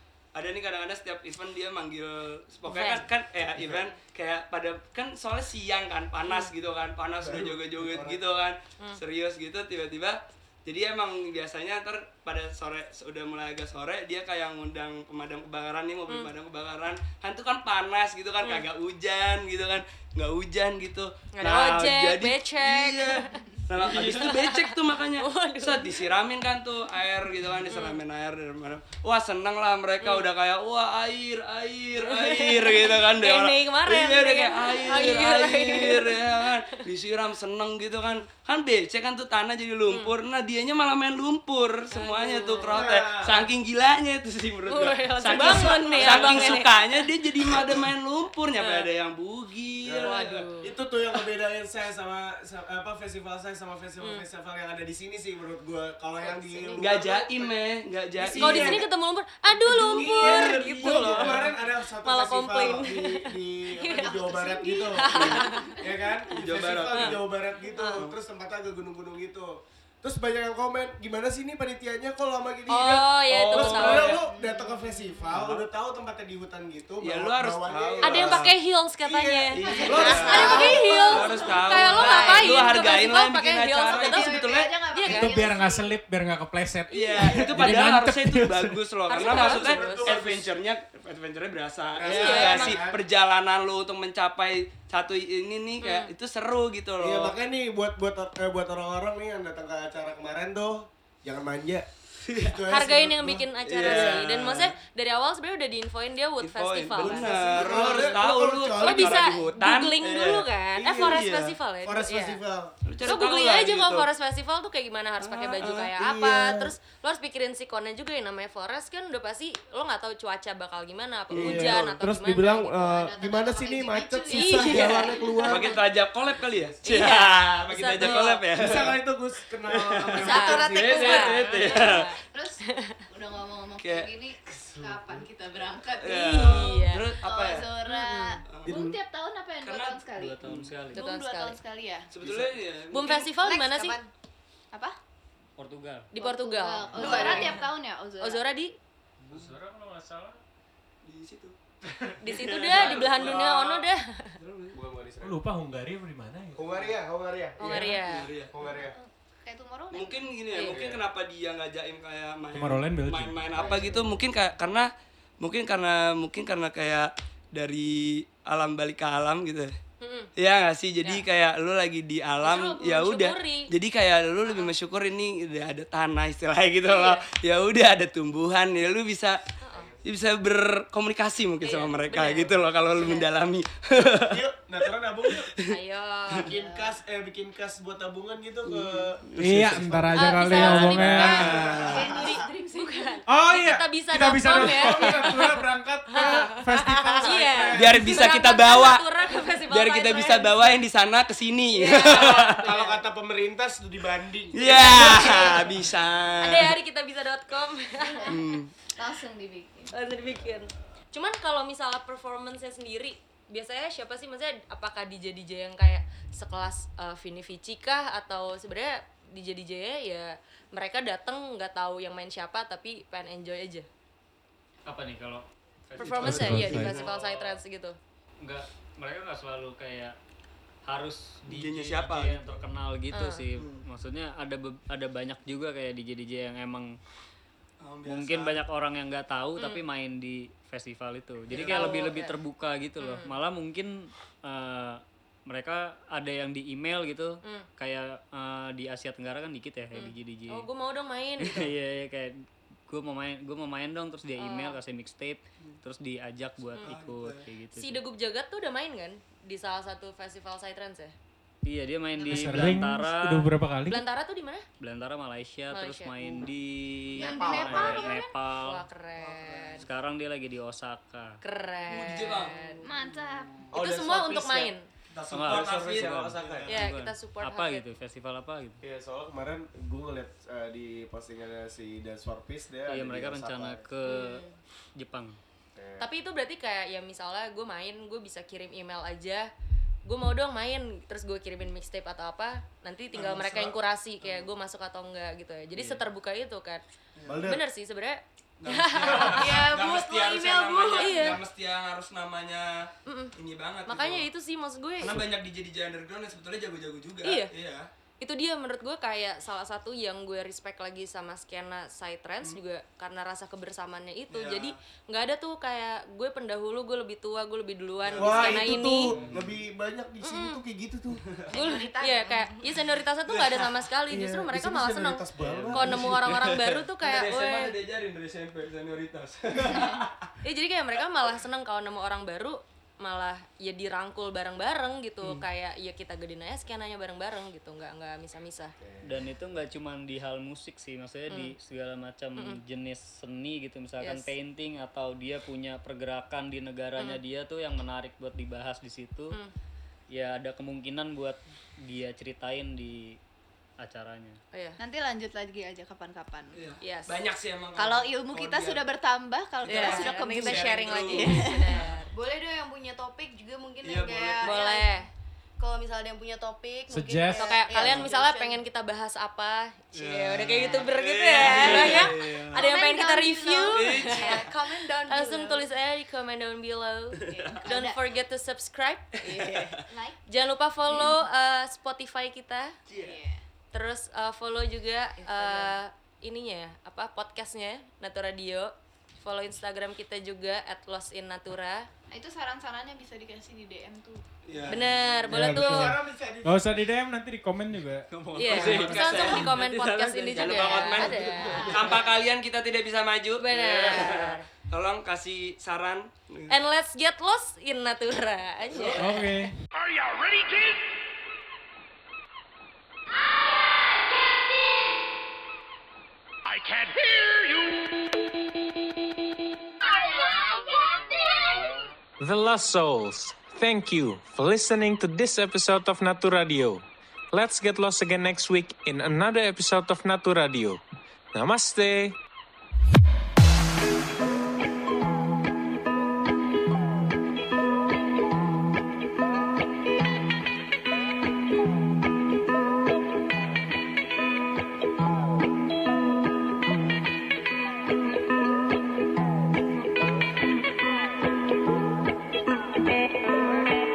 Ada nih kadang-kadang setiap event dia manggil pokoknya kan kan ya event kayak pada kan soalnya siang kan panas gitu kan panas udah joget-joget gitu kan serius gitu tiba-tiba jadi emang biasanya ntar pada sore udah mulai agak sore dia kayak ngundang pemadam kebakaran nih mobil pemadam kebakaran. Kan tuh kan panas gitu kan kagak hujan gitu kan. Nggak hujan gitu. Nggak ada ojek, becek. iya nah habis itu becek tuh makanya. Saat disiramin kan tuh air gitu kan disiramin air dari mana. Wah seneng lah mereka udah kayak wah air air air gitu kan. Orang- nih kemarin, iya udah ya kayak air Air, air, air. ya kan. Disiram seneng gitu kan. Kan becek kan tuh tanah jadi lumpur. Hmm. nah dianya malah main lumpur. Semuanya tuh crowdnya saking gilanya itu sih menurut gua. Saking, nih saking sukanya dia jadi ada main lumpur. Nyampe ada yang bugil. Waduh. itu tuh yang ngebedain saya sama, sama apa festival saya sama festival-festival yang ada di sini sih menurut gua kalau yang di luar nggak jaim ya nggak jaim Kalau di sini ketemu lumpur, aduh lumpur Iya, gitu loh. Kemarin ada satu Malah festival komplain. di di, apa, di Jawa Barat gitu. ya kan? Di Jawa festival Barat. di Jawa Barat gitu. Terus tempatnya ke gunung-gunung gitu. Terus banyak yang komen, gimana sih ini panitianya kok lama gini? Oh, iya, itu Terus sebenarnya lu datang ke festival, udah tahu tempatnya di hutan gitu. Ya, bawa- lu harus tahu. ya. Ada yang pakai heels katanya. Iya. Lu harus Ada yang pakai heels. Lu harus tahu. Kayak lo Nah, ngapain? lu hargain festival lah yang pakai heels, acara. kita Itu sebetulnya Iya? Itu biar nggak selip, biar nggak kepleset. Iya, itu padahal harusnya itu gitu. bagus loh, karena maksudnya adventure-nya adventure-nya berasa. Iya, Iya, sih perjalanan lu untuk mencapai satu ini nih kayak itu seru gitu loh. Iya makanya nih buat buat eh, buat orang-orang nih yang datang ke acara kemarin tuh jangan manja. Aja Hargain yang bikin gua. acara Iya. sih. Dan maksudnya dari awal sebenarnya udah diinfoin dia wood Infoin, festival. kan. Bener, lu harus Lu tahu lu. Lo bisa di hutan, googling iya. dulu kan. Eh Iya, Forest iya. Festival ya. Forest Iya. Festival. Lu cari Lo googling aja gitu. kalau Forest Festival tuh kayak gimana harus pakai baju Ah, kayak iya. apa. Terus lo harus pikirin sikonnya juga yang namanya Forest kan udah pasti lo nggak tahu cuaca bakal gimana apa Iya. hujan atau Terus gimana. dibilang gitu. eh, gimana sih nih macet susah Iya. jalannya keluar. Pakai tajab collab kali ya? Iya. Iya, tajab tuh. collab ya. Bisa kali itu Gus kenal sama Bisa. Iya, iya, iya. Terus udah ngomong-ngomong Kayak- kayak gini, kapan kita berangkat? Iya. Iya. Terus apa ya? Zora, Bum tiap tahun apa ya? Dua tahun sekali. Dua tahun sekali. Dua Bum tahun sekali. tahun sekali ya. Sebetulnya ya. Boom mungkin- Festival di mana sih? kapan? Apa? Portugal. Di Portugal. Ozora tiap tahun ya, Ozora. Ozora di Suara kalau nggak salah. di situ. di situ dah di belahan dunia ono dah. Israel. Lupa Hungaria apa di mana ya? Hungaria, Hungaria. Hungaria. Iya. Hungaria. Kayak Tomorrow mungkin gini ya, Iya. mungkin kenapa dia nggak jaim kayak main Tomorrowland Belgium. main-main apa gitu, mungkin kayak karena mungkin karena mungkin karena kayak dari alam balik ke alam gitu. ya. Iya gak sih? Jadi kayak lu lagi di alam, ya udah. Jadi kayak lu lebih mensyukur ini udah ada tanah istilahnya gitu loh. Ya udah ada tumbuhan, ya lu bisa bisa berkomunikasi mungkin sama mereka gitu loh kalau lu mendalami. Yuk, natural nabung yuk. Ayo. Bikin kas eh bikin kas buat tabungan gitu ke Iya, ntar aja Ah, kali bisa ngomongnya. Bukan. Oh iya, kita bisa kita bisa ya. Natura berangkat ke festival. Iya. Biar bisa kita bawa. Biar kita bisa bawa yang di sana ke sini. kalau kata pemerintah studi banding. Iya, bisa. Ada ya hari kita bisa.com. Hmm. langsung dibikin. Langsung dibikin. Cuman kalau misalnya performance-nya sendiri biasanya siapa sih maksudnya apakah DJ DJ yang kayak sekelas uh, Vini Vici kah atau sebenarnya DJ DJ ya mereka datang nggak tahu yang main siapa tapi pengen enjoy aja Apa nih kalau performance ya iya di festival Psytrance gitu Enggak, mereka nggak selalu kayak harus DJ-nya DJ siapa yang terkenal gitu Ah. sih. Maksudnya ada ada banyak juga kayak DJ DJ yang emang Oh, biasa. mungkin banyak orang yang nggak tahu tapi main di festival itu. Jadi kayak Tahu, lebih lebih ya. terbuka gitu loh. Malah mungkin eh, mereka ada yang di email gitu. Hmm. Kayak eh, di Asia Tenggara kan dikit ya kayak DJ DJ. oh gue mau dong main gitu Iya iya kayak gue mau main gue mau main dong terus dia Oh. email kasih mixtape terus diajak buat ikut kayak gitu. si. Degup Jagat tuh udah main kan di salah satu festival Psytrance ya Iya dia main di Sering, Belantara. udah beberapa kali. Belantara tuh di mana Belantara Malaysia, terus Malaysia. main di Yang di Nepal. Nepal Nepal. kemarin? Nepal. wah keren Sekarang dia lagi di Osaka. keren. Mantap. Oh, itu semua untuk ya? main Kita Enggak, support ada Hafid. sama Osaka ya? ya kita support apa Hafid. gitu, festival apa gitu. Iya, soalnya kemarin gue ngeliat eh, di postingannya si Dance for Peace dia ada Iya mereka rencana ke Jepang. Eh, tapi itu berarti kayak ya misalnya gue main gue bisa kirim email aja gue mau dong main terus gue kirimin mixtape atau apa nanti tinggal mereka yang kurasi kayak gue masuk atau enggak gitu ya jadi seterbuka itu kan Balder. bener sih sebenarnya Iya, nggak Bu, email, Bu. namanya, Iya. nggak mesti yang harus namanya ini banget. makanya gitu. itu sih maksud gue Karena banyak DJ DJ underground yang sebetulnya jago-jago juga. Iya. Iya. Itu dia menurut gue kayak salah satu yang gue respect lagi sama skena psytrance juga karena rasa kebersamaannya itu. Iya. jadi nggak ada tuh kayak gue pendahulu gue lebih tua gue lebih duluan di Wah skena itu ini. tuh lebih banyak di sini tuh kayak gitu tuh. gue ya. kayak ya senioritasnya tuh nggak ada sama sekali. Iya, justru di mereka malah seneng. kalau nemu orang-orang baru tuh kayak dari SMA weh. udah diajarin dari SMP senioritas. Ya jadi kayak mereka malah seneng kalau nemu orang baru malah ya dirangkul bareng-bareng gitu. Hmm. kayak ya kita gedein aja skenanya bareng-bareng gitu nggak nggak misah-misah. Dan itu nggak cuma di hal musik sih maksudnya di segala macam jenis seni gitu. Misalkan Yes. painting atau dia punya pergerakan di negaranya dia tuh yang menarik buat dibahas di situ. Ya ada kemungkinan buat dia ceritain di acaranya. Oh ya Nanti lanjut lagi aja kapan-kapan. yes. Banyak sih emang Kalau ilmu kita sudah bertambah, kalau kita Ya, sudah kebun. kita sharing lagi boleh dong yang punya topik juga mungkin Iya, yang kayak boleh. kalau misalnya ada yang punya topik mungkin Suggest. atau kayak iya, kalian misalnya suggestion. pengen kita bahas apa? Iya. udah kayak youtuber gitu ya. Ya ada yang pengen kita review. Iya, comment down langsung tulis aja di comment down below. Don't Ada. forget to subscribe. Like. jangan lupa follow uh, Spotify kita. Iya. terus uh, follow juga uh, ininya ya apa podcastnya Natura Radio follow Instagram kita juga at Lost in Natura Nah, itu saran-sarannya bisa dikasih di DM tuh. Iya. bener boleh betul. tuh Gak usah di DM nanti di komen juga. iya bisa langsung di komen podcast ini Jangan juga ada tanpa kalian kita tidak bisa maju bener tolong kasih saran and let's get lost in Natura aja Oke. I can't hear you. The Lost Souls, thank you for listening to this episode of Natu Radio. Let's get lost again next week in another episode of Natu Radio. Namaste.